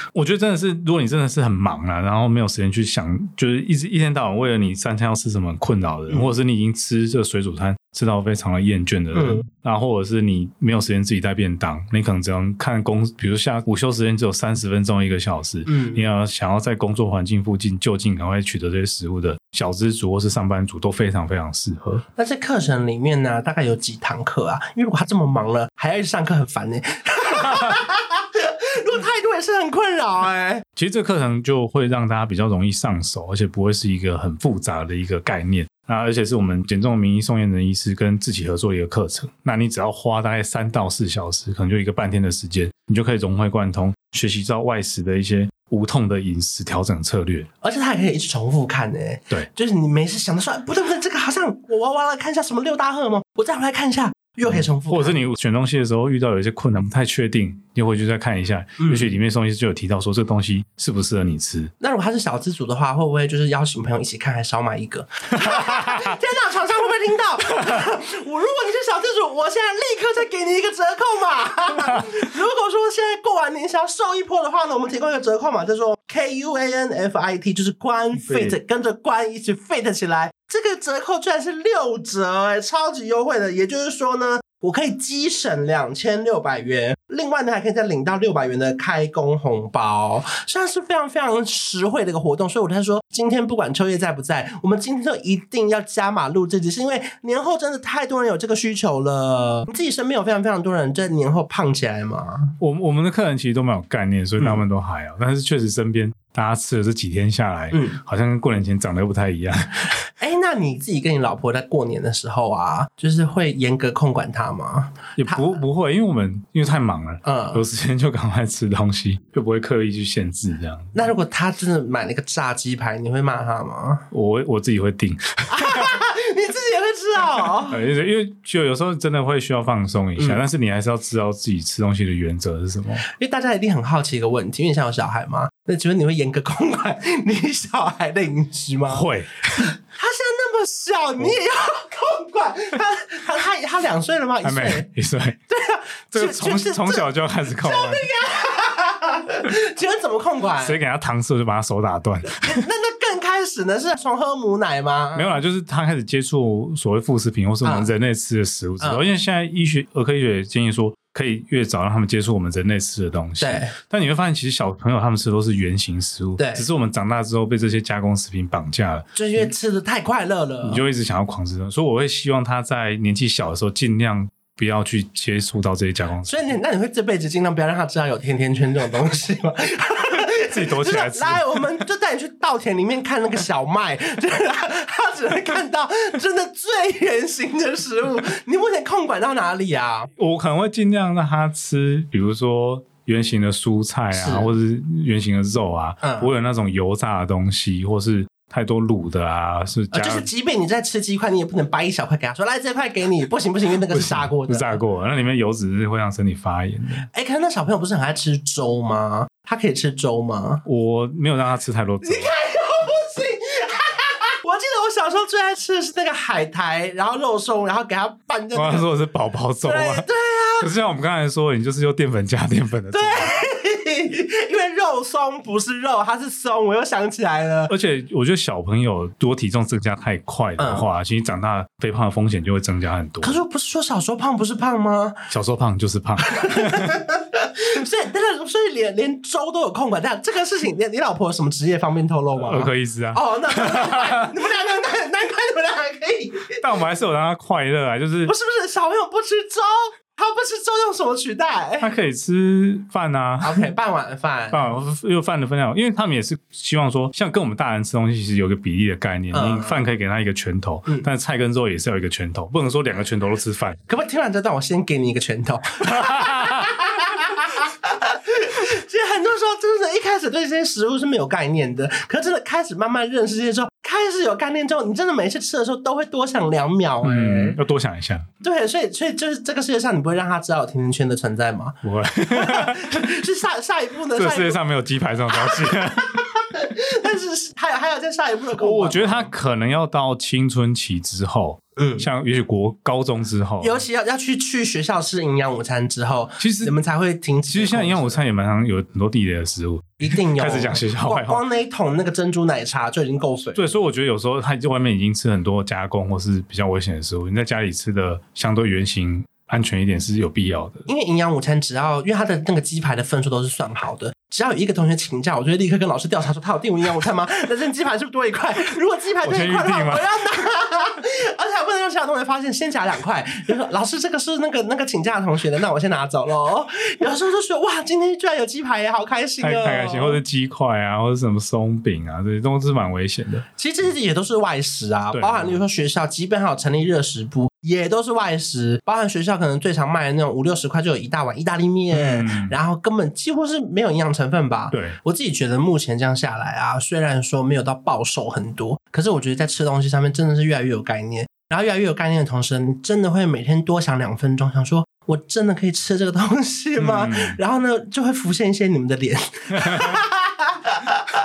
我觉得真的是，如果你真的是很忙了、然后没有时间去想，就是一直一天到晚为了你三餐要吃什么很困扰的嗯人，或者是你已经吃这个水煮餐吃到非常的厌倦的人嗯，那、或者是你没有时间自己带便当，你可能只能看公，比如下午休时间只有三十分钟一个小时，嗯你要想要在工作环境附近就近赶快取得这些食物的小资族或是上班族都非常非常适合。那这课程里面呢，大概有几堂课啊？因为如果他这么忙了，还要一直上课，很烦呢、 如果太多也是很困扰哎、其实这课程就会让大家比较容易上手，而且不会是一个很复杂的一个概念。那而且是我们减重名医宋燕仁医师跟自己合作的一个课程。那你只要花大概三到四小时，可能就一个半天的时间，你就可以融会贯通，学习到外食的一些无痛的饮食调整策略。而且他还可以一直重复看呢、对，就是你没事想的说，哎不对不对，这个好像我哇哇来看一下什么六大荷尔蒙，我再回来看一下，又可以重复看，嗯或者是你选东西的时候遇到有一些困难，不太确定，你回去再看一下，嗯也许里面宋医师就有提到说这个东西适不适合你吃。那如果他是小资主的话，会不会就是邀请朋友一起看，还少买一个？ 天哪，厂商会不会听到？ 我如果你是小资主，我现在立刻再给你一个折扣码。 如果说现在过完年想要瘦一波的话呢，我们提供一个折扣码，叫做 K U A N F I T，就是官 fit，对跟着官一起 fit 起来。这个折扣居然是六折、哎，超级优惠的。也就是说呢，我可以积省两千六百元，另外呢还可以再领到六百元的开工红包，算是非常非常实惠的一个活动。所以我才说，今天不管秋叶在不在，我们今天就一定要加码录这集，是因为年后真的太多人有这个需求了。你自己身边有非常非常多人在年后胖起来吗？嗯我我们的客人其实都蛮有概念，所以大部分都还好。但是确实身边大家吃了这几天下来，嗯，好像跟过年前长得又不 太一样。哎，那你自己跟你老婆在过年的时候啊，就是会严格控管她吗？也不不会，因为我们因为太忙了，有嗯，时间就赶快吃东西，就不会刻意去限制这样。那如果她真的买了一个炸鸡排，你会骂她吗？我我自己会定， 你自己也会吃哦。呃因为因为就有时候真的会需要放松一下，嗯但是你还是要知道自己吃东西的原则是什么。 因为大家一定很好奇一个问题，因为你现在有小孩嘛，那请问你会严格控管你小孩的饮食吗？会，他现在那么小，你也要控管他？他他他两岁了吗？一还没岁。一岁，对啊，这个就从就是从小就要开始啊控制，请问怎么控管？谁给他糖吃我就把他手打断。那那更开始呢？是从喝母奶吗？没有啦，就是他开始接触所谓副食品或是我们嗯人类吃的食物之后，嗯因为现在医学儿科医学建议说，可以越早让他们接触我们人类吃的东西。对，但你会发现，其实小朋友他们吃的都是原型食物，对只是我们长大之后被这些加工食品绑架了，就是因为吃的太快乐了，你就一直想要狂吃。所以我会希望他在年纪小的时候，尽量不要去接触到这些加工食所以你那你会这辈子尽量不要让他知道有甜甜圈这种东西吗？品， 自己躲起来就是吃。来，我们就带你去稻田里面看那个小麦，就是他他只会看到真的最原型的食物。你目前控管到哪里啊？我可能会尽量让他吃，比如说。圆形的蔬菜是啊，或者是圆形的肉啊，嗯不会有那种油炸的东西，或是太多卤的啊，是加、呃，就是即便你在吃鸡块，你也不能掰一小块给他说，来这块给你，不行不行，因为那个是炸过的。是炸。过，那里面油脂是会让身体发炎的。哎，可是那小朋友不是很爱吃粥吗？他可以吃粥吗？我没有让他吃太多粥， 不行。 我记得我小时候最爱吃的是那个海苔，然后肉松，然后给他拌那我刚才个。说的是宝宝粥对啊。对啊， 可是像我们刚才说，你就是用淀粉加淀粉的做法，因为肉松不是肉，它是松。我又想起来了，而且我觉得小朋友如果体重增加太快的话，其实长大肥胖的风险就会增加很多嗯可。是不是说小时候胖不是胖吗？ 小时候胖就是胖，所以，但是所以连连粥都有空管。但这个事情，你你老婆有什么职业方便透露吗？儿科医师啊。哦，那你们俩难怪难怪你们俩还可以，但我们还是有让他快乐啊，就是不是不是，小朋友不吃粥，他不吃粥用什么取代他可以吃饭啊。 ？OK，拌碗饭，啊，又饭的分量，因为他们也是希望说，像跟我们大人吃东西，其实有个比例的概念。嗯你饭可以给他一个拳头，嗯但是菜跟肉也是要有一个拳头，不能说两个拳头都吃饭。可不可以听完这段，我先给你一个拳头？其实很多时候，真的，一开始对这些食物是没有概念的，可是真的开始慢慢认识这些之后，开始有概念之后，你真的每次吃的时候都会多想两秒、哎、嗯，要多想一下。对，所以所以就是这个世界上，你不会让他知道有甜甜圈的存在吗？ 不会，是下下一步呢？这个下世一界步，上没有鸡排这种东西。但是还有还有在下一步的空白吗， 我觉得他可能要到青春期之后，嗯，像也许国高中之后，尤其要要去去学校吃营养午餐之后，其实你们才会停止。其实像营养午餐也蛮常有很多地雷的食物，一定有 开始讲学校坏光话光那一桶那个珍珠奶茶就已经够水了。对，所以我觉得有时候他在外面已经吃很多加工或是比较危险的食物，你在家里吃的相对原型安全一点是有必要的。因为营养午餐只要，因为他的那个鸡排的分数都是算好的，只要有一个同学请假，我就会立刻跟老师调查说他有订营养午餐吗？那这鸡排是不是多一块？如果鸡排多一块的话，我先预定吗我要拿， 而且还不能让其他同学发现，先夹两块。就说老师这个是那个那个请假的同学的，那我先拿走喽。然后说就说哇，今天居然有鸡排耶，好开心太哦！太开心，或者鸡块啊，或者什么松饼啊，这些都是蛮危险的。其实这些也都是外食啊，对包含例如说学校，即便还有成立热食部，也都是外食，包含学校可能最常卖的那种五六十块就有一大碗意大利面，嗯然后根本几乎是没有营养成分吧。对，我自己觉得目前这样下来啊，虽然说没有到暴瘦很多，可是我觉得在吃东西上面真的是越来越有概念，然后越来越有概念的同时，你真的会每天多想两分钟，想说我真的可以吃这个东西吗？嗯然后呢，就会浮现一些你们的脸，